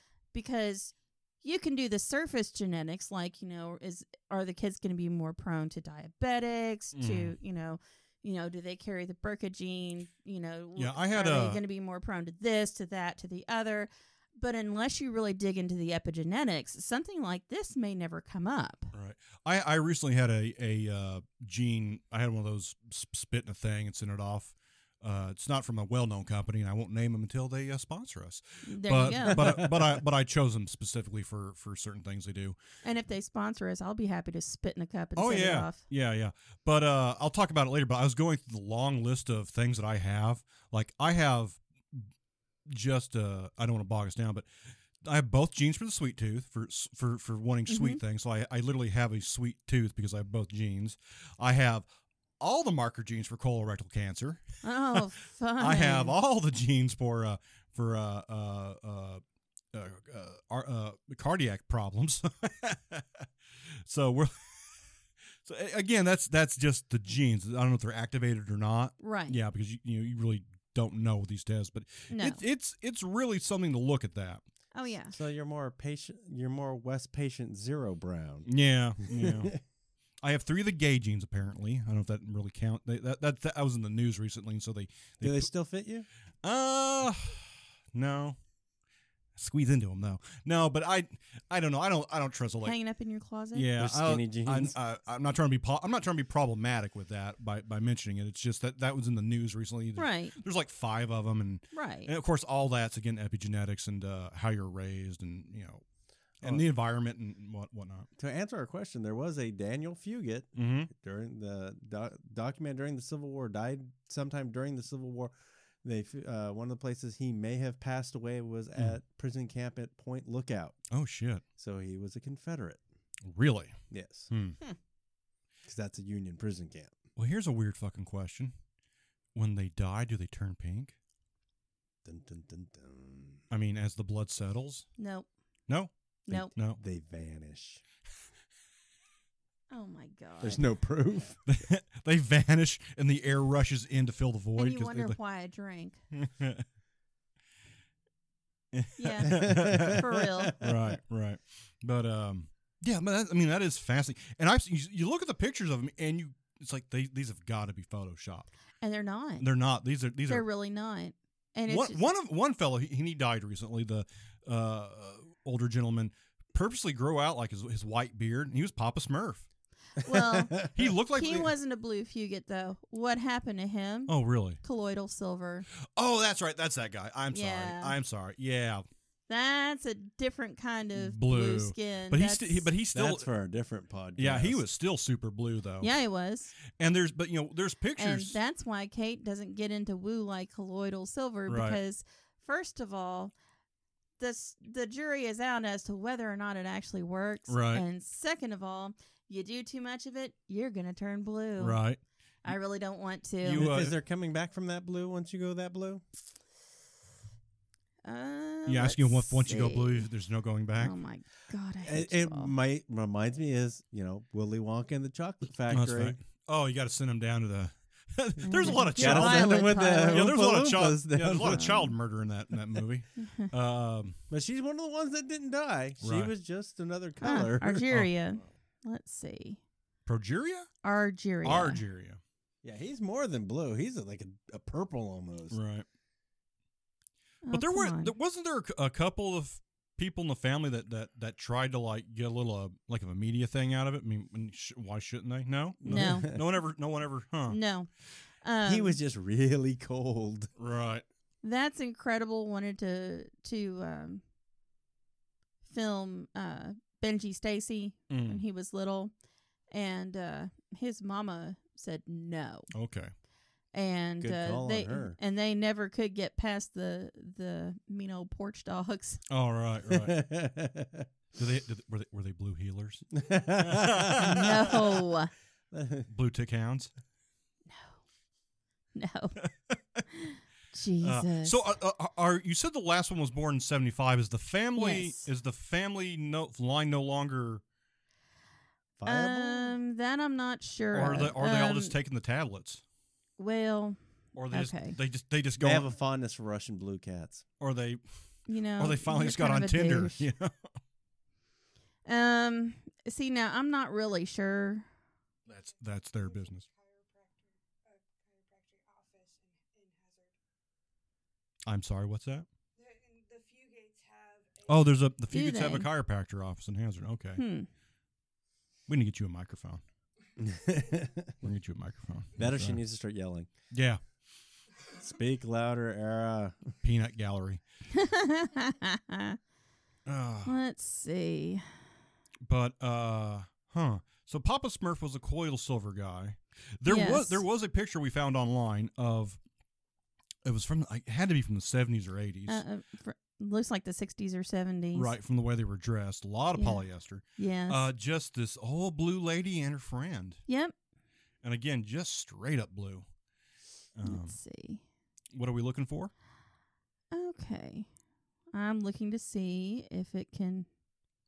because you can do the surface genetics like, you know, is are the kids going to be more prone to diabetics, Mm. to, you know, you know, do they carry the Burka gene? You know, Yeah, I had are a- they going to be more prone to this, to that, to the other? But unless you really dig into the epigenetics, something like this may never come up. Right. I I recently had a a uh, gene. I had one of those s- spit in a thing and sent it off. Uh, it's not from a well-known company, and I won't name them until they uh, sponsor us. There but you go. but but I but I chose them specifically for for certain things they do. and if they sponsor us, I'll be happy to spit in a cup and oh send it yeah, off. yeah, yeah. But uh, I'll talk about it later. But I was going through the long list of things that I have. Like I have just uh, I don't want to bog us down, but I have both genes for the sweet tooth for s- for for wanting sweet things. So I I literally have a sweet tooth because I have both genes. I have all the marker genes for colorectal cancer. Oh, fun. I have all the genes for uh for uh uh. uh uh, uh, ar- uh, cardiac problems. so we're so a- again. That's that's just the genes. I don't know if they're activated or not. Right. Yeah, because you you, know, you really don't know with these tests. But No. it's it's it's really something to look at that. oh, yeah. So you're more patient. You're more West Patient Zero Brown. Yeah, yeah. I have three of the gay genes apparently. I don't know if that really count. They, that, that that I was in the news recently, and so they Do they put- still fit you? uh no. squeeze into them though. No, but I I don't know. I don't I don't trust a like hanging up in your closet. yeah, Those skinny I, don't- jeans. I, I, am not trying to be po- I'm not trying to be problematic with that by, by mentioning it. It's just that that was in the news recently. There's, Right. there's like five of them, and, Right. and of course all that's again epigenetics and uh, how you're raised, and you know, and Oh. the environment and what whatnot. To answer our question, there was a Daniel Fugit Mm-hmm. during the doc, document during the Civil War died sometime during the Civil War. They f- uh, one of the places he may have passed away was Hmm. at prison camp at Point Lookout. Oh shit! So he was a Confederate. Really? Yes, Hmm. because that's a Union prison camp. Well, here's a weird fucking question. When they die, do they turn pink? Dun, dun, dun, dun. I mean, as the blood settles? Nope. No, Nope. no. They vanish. Oh my god. There's no proof. they vanish, and the air rushes in to fill the void. and you 'cause wonder they're why I drank. the- Yeah. For real. right, right. But um, yeah. But that, I mean, that is fascinating. And I, you, you look at the pictures of them, and you, it's like they these have got to be photoshopped. And they're not. They're not. These are these They're are really not. And it's one, just- one of one fellow he, he died recently the uh, older gentleman purposely grew out like his, his white beard and he was papa smurf well, he looked like he the- wasn't a blue fugit though. What happened to him? oh really Colloidal silver. oh that's right that's that guy i'm Yeah. sorry i'm sorry yeah That's a different kind of Blue. blue, skin. but he, That's- sti- he but he still That's for a different podcast. yeah he was still super blue though yeah, he was. and there's but you know there's And pictures that's why Kate doesn't get into woo like colloidal silver Right. because, first of all, this the jury is out as to whether or not it actually works. Right. And second of all, you do too much of it, you're gonna turn blue. right I really don't want to. You, uh, is there coming back from that blue once you go that blue? uh, you ask him let's once, once you go see. blue there's no going back Oh my god! I It, hate you it all. might reminds me is you know Willy Wonka and the Chocolate Oh, that's Factory. right. oh you got to send him down to the Oh, there's a lot of Yeah, child that's- Gotta send them with the Pilot, pilot. yeah, there's a lot of Oompa child Loompas yeah, there's a lot of down. child murder in that in that movie um But she's one of the ones that didn't die. She Right. was just another Ah, color. Argeria. Let's see. progeria Argeria. Argeria. yeah, he's more than blue. He's like a, a purple almost. Right. Oh, but there come were on. there, wasn't there a c- a, couple of people in the family that that that tried to like get a little uh, like of a media thing out of it. I mean, when sh- why shouldn't they? No. No. No one ever no one ever huh. no. Um, he was just really cold. Right. that's incredible wanted to to um film uh benji stacy when Mm. he was little and uh his mama said no Okay. and Good uh, call on they her. and they never could get past the the mean old porch dogs All right, right. Do they, do they- were they were they blue healers? no Blue tick hounds? no Uh, jesus so uh, uh, are you said the last one was born in 75 is the family Yes. is the family no line no longer Viable? um that i'm not sure or are of. they, are they all Um, just taking the tablets? well Or they okay. just they just they just go they have on- a fondness for Russian blue cats. or they you know or they finally you're just got Oh, kind on of a Tinder. douche. Yeah. Um, see now I'm not really sure. That's that's their business. Chiropractor, uh, chiropractic office in, in Hazard. I'm sorry, what's that? The, and the Fugates have a Oh, there's a the Do Fugates have a they? chiropractor office in Hazard. Okay. Hmm. We need to get you a microphone. We're gonna get you a microphone. that or That's she right. needs to start yelling. Yeah. Speak louder, era. Peanut gallery. Uh, Hmm. Let's see. but uh huh. So Papa Smurf was a coil silver guy. There was Yes. there was a picture we found online of it was from it had to be from the seventies or eighties. Uh, uh, fr- looks like the 60s or 70s. Right, from the way they were dressed. A lot of Yeah. polyester. Yes. Uh just this old blue lady and her friend. yep. And again, just straight up blue. Um, Let's see. what are we looking for? Okay. I'm looking to see if it can.